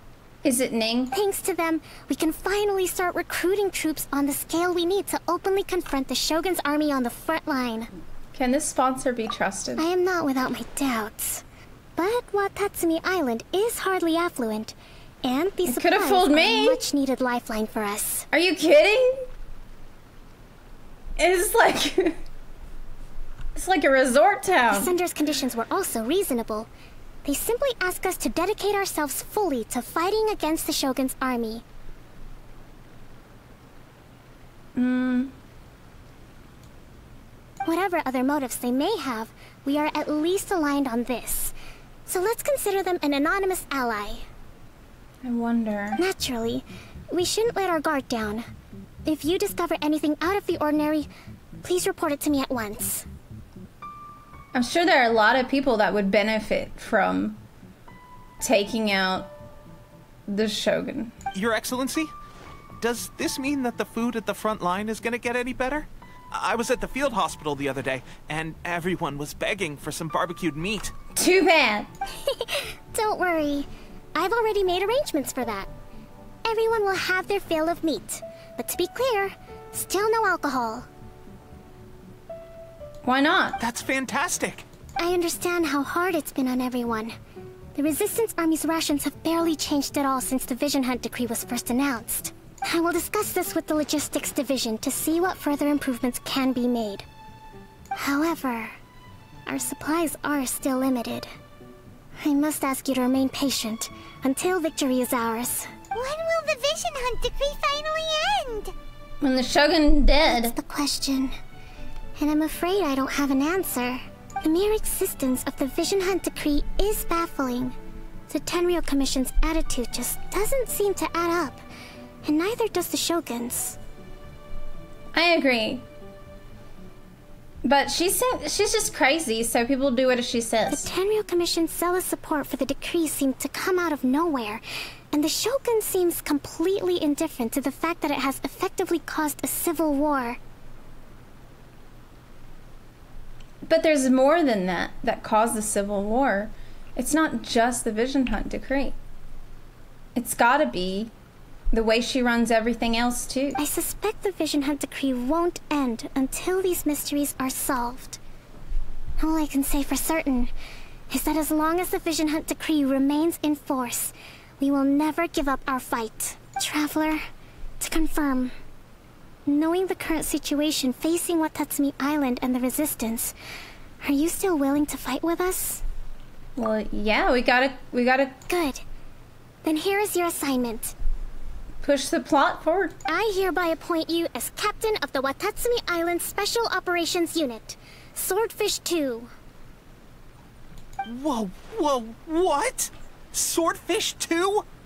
Is it Ning? Thanks to them, we can finally start recruiting troops on the scale we need to openly confront the Shogun's army on the front line. Can this sponsor be trusted? I am not without my doubts. But Watatsumi Island is hardly affluent, and these It could've fooled me. much-needed lifeline for us. Are you kidding? It's like it's like a resort town. The sender's conditions were also reasonable. They simply ask us to dedicate ourselves fully to fighting against the Shogun's army. Hmm. Whatever other motives they may have, we are at least aligned on this. So let's consider them an anonymous ally. I wonder. Naturally, we shouldn't let our guard down. If you discover anything out of the ordinary, please report it to me at once. I'm sure there are a lot of people that would benefit from taking out the Shogun. Your Excellency, does this mean that the food at the front line is gonna get any better? I was at the field hospital the other day, and everyone was begging for some barbecued meat. Too bad. Don't worry. I've already made arrangements for that. Everyone will have their fill of meat. But to be clear, still no alcohol. Why not? That's fantastic. I understand how hard it's been on everyone. The Resistance Army's rations have barely changed at all since the Vision Hunt decree was first announced. I will discuss this with the Logistics Division to see what further improvements can be made. However, our supplies are still limited. I must ask you to remain patient until victory is ours. When will the Vision Hunt decree finally end? When the Shogun dead. That's the question. And I'm afraid I don't have an answer. The mere existence of the Vision Hunt decree is baffling. The Tenryou Commission's attitude just doesn't seem to add up. And neither does the Shogun's. I agree. But she's she's just crazy, so people do what she says. The says. Tenryou Commission's zealous support for the decree seemed to come out of nowhere, and the Shogun seems completely indifferent to the fact that it has effectively caused a civil war. But there's more than that that caused the Civil War. It's not just the Vision Hunt decree. It's gotta be the way she runs everything else, too. I suspect the Vision Hunt decree won't end until these mysteries are solved. All I can say for certain is that as long as the Vision Hunt decree remains in force, we will never give up our fight. Traveler, to confirm, knowing the current situation facing Watatsumi Island and the Resistance, are you still willing to fight with us? Well, yeah, we gotta, we gotta... Good. Then here is your assignment. Push the plot forward. I hereby appoint you as captain of the Watatsumi Island Special Operations Unit, Swordfish 2. Whoa, whoa, what? Swordfish 2?